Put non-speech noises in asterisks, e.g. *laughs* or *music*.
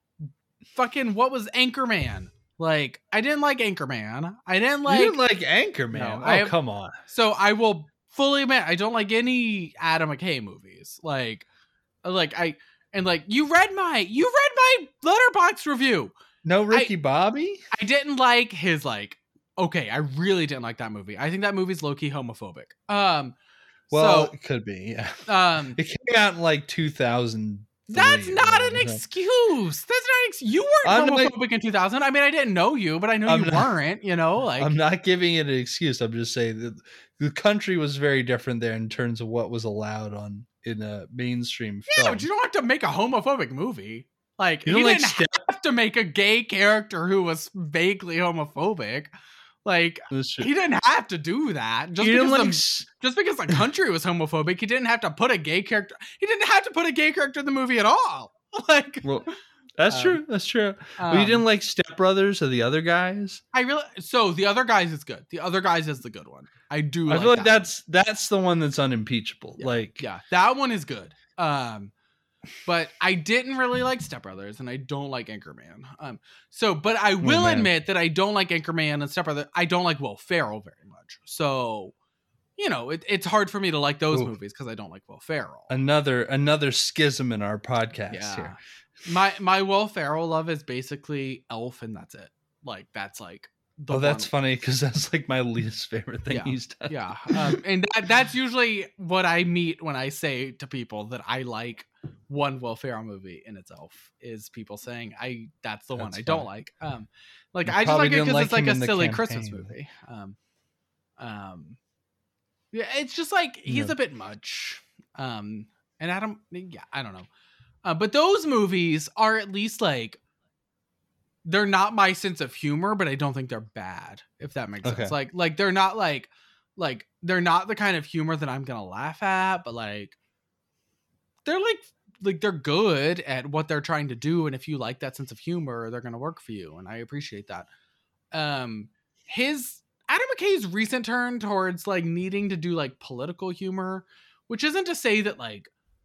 fucking what was Anchorman? Like, I didn't like Anchorman. I didn't like. you didn't like Anchorman. No, oh, have- come on. So I will fully admit I don't like any Adam McKay movies. Like, like I and like you read my you read my Letterboxd review. No Ricky Bobby? I didn't like his like. Okay, I really didn't like that movie. I think that movie's low key homophobic. Um, Well, so it could be. Yeah. um, It came out in like 2000. that's not an excuse. That's not an ex- you weren't I'm not- homophobic in 2000. I mean, I didn't know you, but I know I'm you not- weren't. You know, *laughs* like I'm not giving it an excuse. I'm just saying that the country was very different there in terms of what was allowed on in a mainstream yeah, film. but you don't have to make a homophobic movie. Like You don't like didn't step- have to make a gay character who was vaguely homophobic. Like he didn't have to do that. Just because like the, just because the country was homophobic, he didn't have to put a gay character. He didn't have to put a gay character in the movie at all. *laughs* Like well, that's Um, true. That's true. but you um, didn't like Step Brothers or the other guys? I really. So the other guys is good. The other guys is the good one. I do. I like feel like that. that's that's the one that's unimpeachable. Yeah, Like Yeah, that one is good. Um, but I didn't really like Step Brothers, and I don't like Anchorman. Um, so but I will man. admit that I don't like Anchorman and Step Brother. I don't like Will Ferrell very much. So, you know, it, it's hard for me to like those Ooh. movies because I don't like Will Ferrell. another another schism in our podcast yeah, here. my my Will Ferrell love is basically Elf, and that's it. Like that's like. The Oh, that's one- funny because that's like my least favorite thing Yeah. he's done. yeah um, and that, that's usually what i meet when i say to people that i like one will ferrell movie in itself is people saying i that's the one That's i don't like um like You i just like it because like it's like a silly christmas movie um um yeah it's just like he's Yeah. a bit much um and adam yeah i don't know uh, but those movies are at least like they're not my sense of humor, but I don't think they're bad. If that makes Okay. sense, like like they're not like like they're not the kind of humor that I'm gonna laugh at, but like they're like like they're good at what they're trying to do, and if you like that sense of humor, they're gonna work for you, and I appreciate that. Um, his Adam McKay's recent turn towards like needing to do like political humor, which isn't to say that like